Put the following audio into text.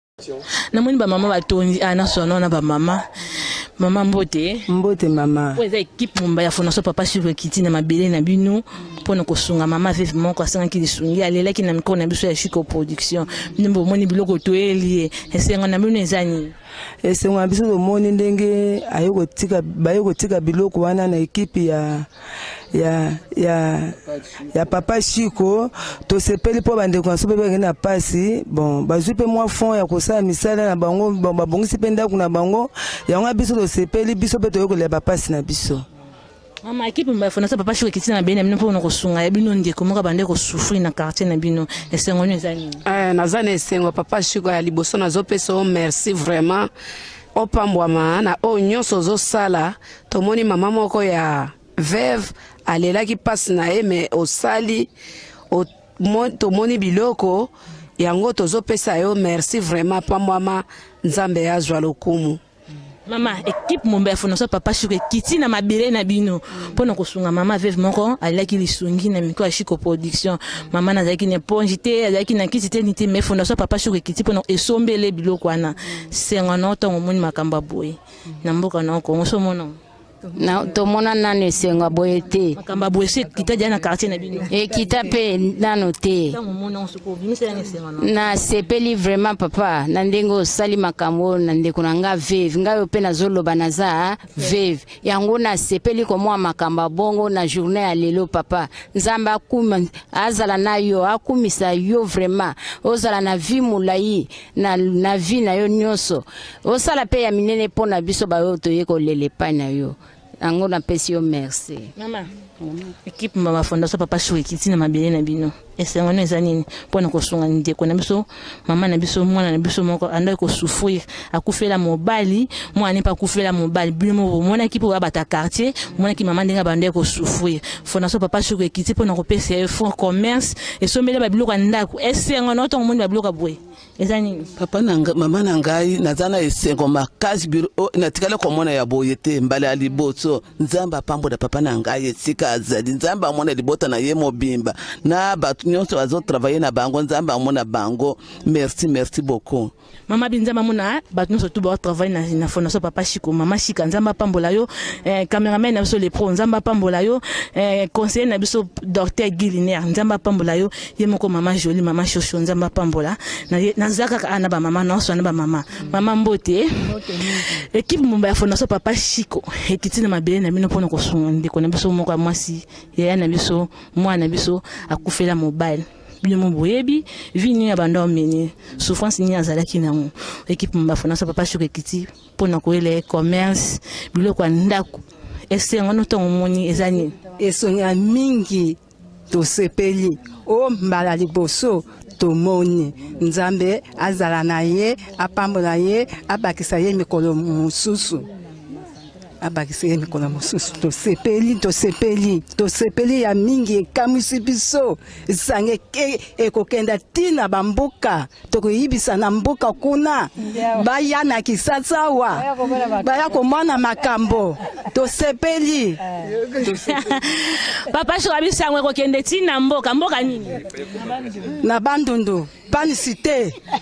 namoni bamama batondi ah, nasoana wana bamama mama mbote mbote mama oyo eza ekipe momba ya fondation papa siko ekiti na mabele na bino mpo na kosunga mama vive moko asengaki lisungi alelaki na mikolo na biso ya chico production bino bomoni biloko toyeli ye esengo na bino eza nini esengo na biso tomoni ndenge baye kotika biloko wana na ekipe ya ya, ya, ya papa shiko tosepeli mpo bandeko na so mpe bakende na mpasi bon bazwi mpe mwa fond ya kosala misala na bango bon babongisi mpe ndako na bango yango ya biso tosepeli biso mpe toyokolela bapasi na biso mama ekipe mba fondation papa shiko ekiti na bene bino mpo na kosunga ya bino ndeko moko bande kosufri na quartier na bino esengo nini eza nini eh, naza na esengo papa shiko ya liboso nazopesa o merci vraiment opambwama na oyo nyonso ozosala tomoni mama moko ya veuve alelaki mpasi na ye me osali tomoni biloko yango tozopesa yo merci vraiment pambwama nzambe azwa lokumu mama ekipe mombe afonoso papa shiko ekiti na mabele na bino mpo na kosunga mama veve moko alelaki lisungi na mikro ya shiko production mama nazalaki na eponge te azalaki na nkisi te nite me fonoso papa shiko ekiti mpo na esombele biloko wana sengo na ntango omoni makambo ya boye na mboka na Congo so mona na tomona nanu esengo ya boye te makambo ya boye se kita dia na quartier na bino ekita mpe nano te nasepeli vraiment papa na ndenge osali makambo oyo na ndeko na nga veve ngai oyo mpe nazoloba naza veve yango nasepeli komona makambo ya bongo na journée ya lelo papa nzambe akuma azala na yo akumisa yo vraiment ozala na vie molai na, na vie na yo nyonso osala mpe ya minene mpo na biso baoyo toye kolela epai na yo yango napesi yo merci mama ekipe mama fondation papa shweki ntina mabele na bino esengo no eza nini mpo na kosunga ndeko na biso mama na biso mwana na biso moko andaki kosouffrir akufela mobali mwana ne mpe akufela mobali bino moko bomonaki mpo babata quartier bomonaki mama ndenge abandaki kosouffrir Fondation Papa Choco ekiti mpo na kopesa ye fonds commerce esombeli ba biloko ya ndako. Esengo na otongo moni ba biloko ya boye eza nini? Papa na nga, mama na ngai naza na esengo makasi biro oh, natikala komona ya boye te mbala ya liboso. Nzambe apambola papa na ngai esika azali. Nzambe amona libota na ye mobimba na bato nyonso bazotravaye na bango. Nzambe amona bango. Merci, merci beaucoup. Mama bi nzambe amona eh, bato nyonso tu baotravaille na, na fondation papa shiko mama shika nzambe apambola yo eh, cameraman na biso le pro nzambe apambola yo eh, conseiller na biso docteur guy linaire nzambe apambola yo ye moko mama jolie mama shosho nzambe apambola naza kaka ana bamama naoso ana bamama mama mbote ekipe momba ya fondation papa shiko ekiti na mabele na bino mpona kosunga ndeko na biso moko ya mwasi yaya na biso mwana na biso akufela mobile bino mo boyebi vi nini abanda omene souffrance nini azalaki nango ekipe mabafana so papa soko ekiti mpo na koyela ye commerce biloko ya ndako esengo no ntongo omoni eza nini esongi ya mingi tosepeli o mbala liboso tomoni nzambe azala na ye apambola ye abakisa ye mikolo mosusu abakisa ye mikolo mosusu tosepeli tosepeli tosepeli ya mingi ekamwisi biso sange ke ekokenda ti na bamboka tokoyibisa na mboka kuna baya na kisasa awa baya komona makambo tosepeli papa shoka bisango ekokende ti na mboka mboka nini na bandundu panicité